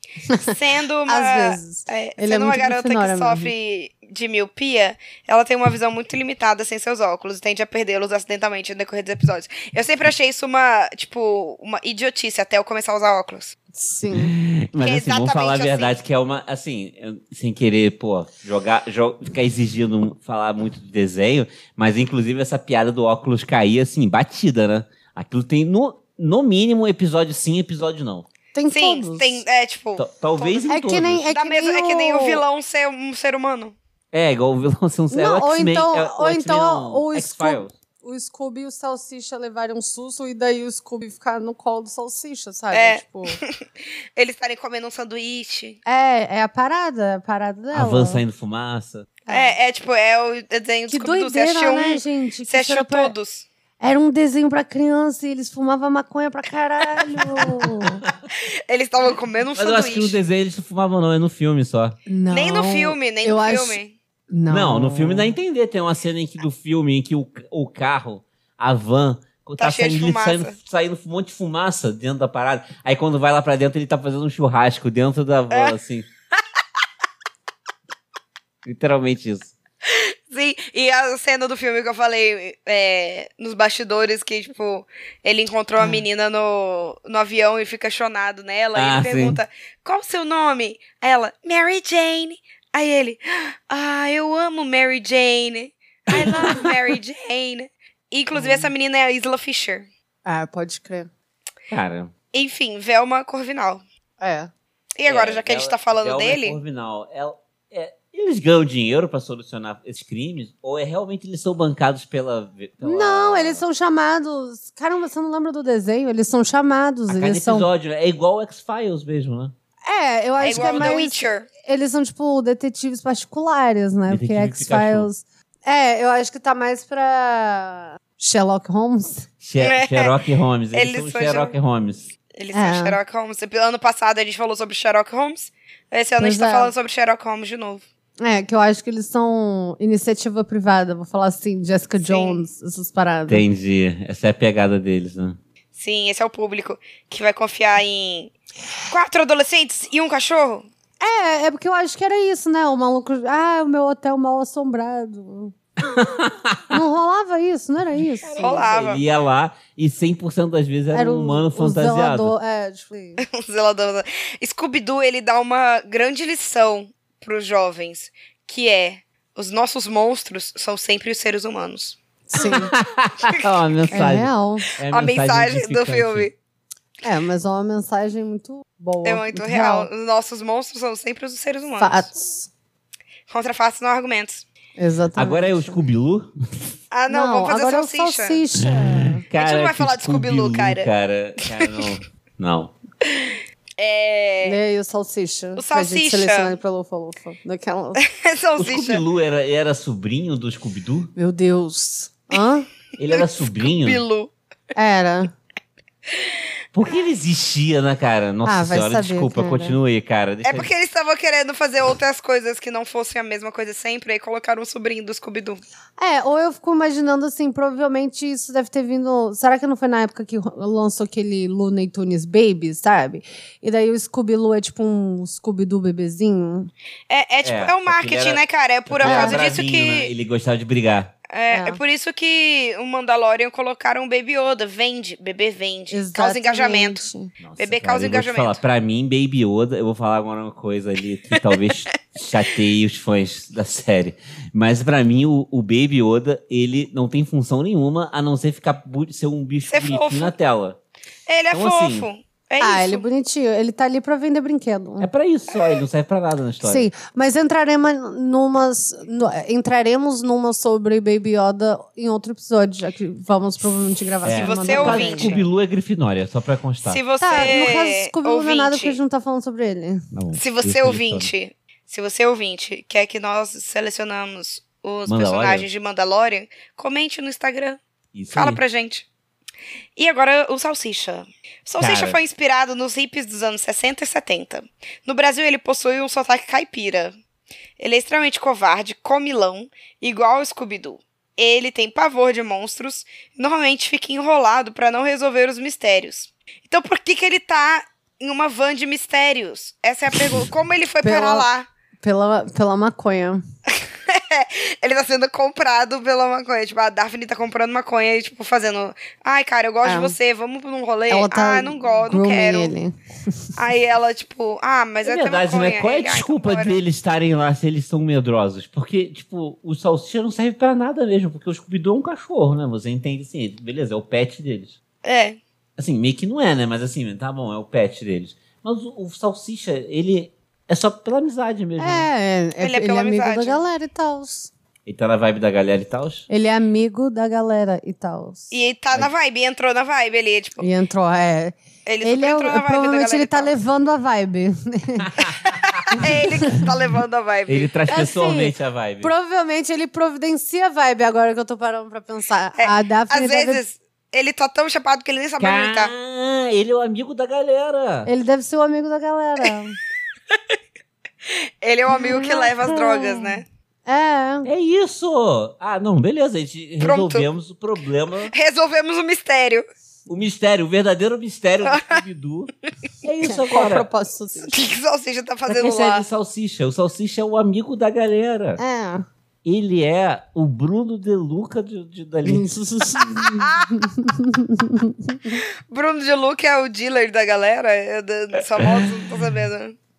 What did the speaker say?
Sendo todo mundo. uma, Às vezes. é, Ele sendo é uma muito garota que grifinória mesmo. sofre de miopia, ela tem uma visão muito limitada sem seus óculos e tende a perdê-los acidentalmente no decorrer dos episódios. Eu sempre achei isso uma, tipo, uma idiotice até eu começar a usar óculos. Sim. Mas É assim, vamos exatamente falar a assim. verdade, que é uma. Assim, eu- sem querer, pô, jogar. jo- ficar exigindo um- falar muito de desenho, mas inclusive essa piada do óculos cair, assim, batida, né? Aquilo tem no, no mínimo episódio sim, episódio não. Tem Sim, todos. tem, é tipo, T- Talvez em É todos. que nem. É da que mesma- nem é que nem o o vilão ser um ser humano. É, igual o vilão ser um é o Não, ou X-Men, então- é ou X-Men, então não, o X-Files. o Scooby e o Salsicha levarem um susto e daí o Scooby ficar no colo do Salsicha, sabe? É. Tipo, Eles estarem comendo um sanduíche. é, é a parada, é a parada dela. A van saindo fumaça. É, é tipo, é o desenho Que do Scooby-Doo. Você doideira, achou né, um, gente? Que você isso era achou pra- todos. Era um desenho pra criança e eles fumavam maconha pra caralho. Eles estavam comendo um Mas eu acho que no sanduíche. desenho eles não fumavam, não, é no filme só. não, Nem no filme, nem eu no acho- filme. Não. Não, no filme dá a entender. Tem uma cena em que, do filme em que o, o carro, a van, tá, Tá cheio de saindo, ele fumaça. saindo, saindo um monte de fumaça dentro da parada. Aí quando vai lá pra dentro, ele tá fazendo um churrasco dentro da van, É. assim. Literalmente isso. Sim, e a cena do filme que eu falei é, nos bastidores, que, tipo, ele encontrou É. a menina no, no avião e fica chonado nela. Ah, e ele sim. pergunta, qual o seu nome? Aí Ela, Mary Jane. Aí ele, ah, eu amo Mary Jane. I love Mary Jane. E, inclusive, Hum. essa menina é a Isla Fisher. Ah, pode crer. Cara. Enfim, Velma Corvinal. É. E agora, é, já que a gente Velma- tá falando Velma dele, Corvinal, ela- é, eles ganham dinheiro pra solucionar esses crimes? Ou é realmente eles são bancados pela. pela- Não, eles são chamados. Caramba, você não lembra do desenho? Eles são chamados. A cada Eles são. episódio. É igual o X-Files mesmo, né? É, eu acho é igual que é o The mais. Witcher. Eles são, tipo, detetives particulares, né? Porque Detetive X-Files. É, eu acho que tá mais pra. Sherlock Holmes? She Sherlock Holmes. É. Eles, Eles são, são Sherlock Holmes. Eles É. são Sherlock Holmes. Ano passado a gente falou sobre Sherlock Holmes. Esse ano a gente Pois tá é. falando sobre Sherlock Holmes de novo. É, que eu acho que eles são iniciativa privada, vou falar assim, Jessica Sim. Jones, essas paradas. Entendi. Essa é a pegada deles, né? Sim, esse é o público que vai confiar em quatro adolescentes e um cachorro. É, é porque eu acho que era isso, né? O maluco. Ah, o meu hotel mal assombrado. não rolava isso, não era isso? Rolava. Ele ia lá e 100% das vezes era, um o- humano o fantasiado. zelador, é, tipo, O zelador. Scooby-Doo, ele dá uma grande lição pros jovens, que é os nossos monstros são sempre os seres humanos. sim, é uma é mensagem. real. É a mensagem do edificante. filme É, mas é uma mensagem muito boa. é muito real. Os nossos monstros são sempre os seres humanos. Fatos. Contra fatos não há argumentos. Exatamente. Agora é o Scooby-Loo? Ah, não, vamos fazer agora salsicha. É o salsicha. Cara, vai que falar de Scooby-Loo, cara. Cara, cara, não. Não. É. Né? E o salsicha. O pra gente Salsicha. selecionado pelo Lufa Lufa. Daquela... É O Salsicha. Scooby-Doo era, era sobrinho do Scooby-Doo? Meu Deus. Hã? Ele era sobrinho? Bilu. Era. Por que ele existia, né, cara? Nossa Ah, vai senhora, saber, desculpa, cara. continue aí, cara. É Deixa- porque eles estavam querendo fazer outras coisas que não fossem a mesma coisa sempre, aí colocaram um sobrinho do Scooby-Doo. É, ou eu fico imaginando assim, provavelmente isso deve ter vindo. Será que não foi na época que ro- lançou aquele Looney Tunes Baby, sabe? E daí o Scooby-Loo é tipo um Scooby-Doo bebezinho. É, é tipo, é, É, o porque ele marketing, era- né, cara? É por Ele era causa disso bravinho, que. né? Ele gostava de brigar. É. É, é por isso que o Mandalorian colocaram o Baby Yoda. Vende, bebê vende. Causa engajamento. Exatamente. Nossa, Bebê cara, causa eu vou te engajamento. Falar, pra mim, Baby Yoda, eu vou falar agora uma coisa ali que talvez chateie os fãs da série. Mas pra mim, o, o Baby Yoda, ele não tem função nenhuma a não ser ficar bu- ser um bicho Ser bonitinho fofo. na tela. Ele é Então, assim, fofo. é isso. Ah, ele é bonitinho. Ele tá ali pra vender brinquedo. É pra isso só, ele não serve pra nada na história. Sim, mas entraremos numas, no- entraremos numa sobre Baby Yoda em outro episódio, já que vamos provavelmente gravar. É. Se semana você que é vem. Mas ouvinte. Scooby-Loo é Grifinória, só pra constar. Se você. Tá, no caso, Scooby-Doo não é nada ouvinte, porque a gente não tá falando sobre ele. Tá bom, Se deixa você ele ouvinte, se você ouvinte, quer que nós selecionamos os Mandalorian? personagens de Mandalorian, comente no Instagram. só. Isso Fala aí. pra gente. E agora o Salsicha. Salsicha Cara. foi inspirado nos hippies dos anos 60 e 70. No Brasil, ele possui um sotaque caipira. Ele é extremamente covarde, comilão, igual ao Scooby-Doo. Ele tem pavor de monstros, normalmente fica enrolado pra não resolver os mistérios. Então por que que ele tá em uma van de mistérios? Essa é a pergunta. Como ele foi parar Pela- lá? Pela, pela maconha. Ele tá sendo comprado pela maconha. Tipo, a Daphne tá comprando maconha e, tipo, fazendo. Ai, cara, eu gosto É. de você, vamos pra um rolê? Ela tá ah, não gosto, não grooming quero. ele. Aí ela, tipo, ah, mas é, É até verdade, maconha. né? Qual é a Ele, "Ai, desculpa vambora." deles estarem lá se eles são medrosos? Porque, tipo, o salsicha não serve pra nada mesmo, porque o Scooby-Doo é um cachorro, né? Você entende assim, beleza, é o pet deles. É. Assim, meio que não é, né? Mas assim, tá bom, é o pet deles. Mas o, o salsicha, ele é só pela amizade mesmo. né? É, é, ele Ele é, é pela amigo da amizade. galera e tal. Ele tá na vibe da galera e tal. Ele é amigo da galera e tal. E ele tá na vibe, entrou na vibe ali, tipo. E entrou, é. Ele, Ele super é, o- entrou na vibe da provavelmente galera ele e tá tal. levando a vibe. É ele que tá levando a vibe. Ele traz Assim, pessoalmente a vibe. Provavelmente ele providencia a vibe agora que eu tô parando pra pensar. É, a Daphne tá Às deve- vezes, ele tá tão chapado que ele nem sabe onde ele tá. Ah, ele é o amigo da galera. ele deve ser o amigo da galera. Ele é o amigo que leva as Caraca. drogas, né? é. É isso! Ah, não, beleza, a gente Pronto. resolvemos o problema Resolvemos o mistério. O mistério, o verdadeiro mistério do Scooby-Doo. É isso Qual o agora. propósito O disso? que, que o Salsicha tá Pra quem fazendo lá? serve o Salsicha? O Salsicha é o amigo da galera. É. Ele é o Bruno De Luca de, de, dali. Bruno de Luca é o dealer da galera? Eu da- só mal não tô sabendo.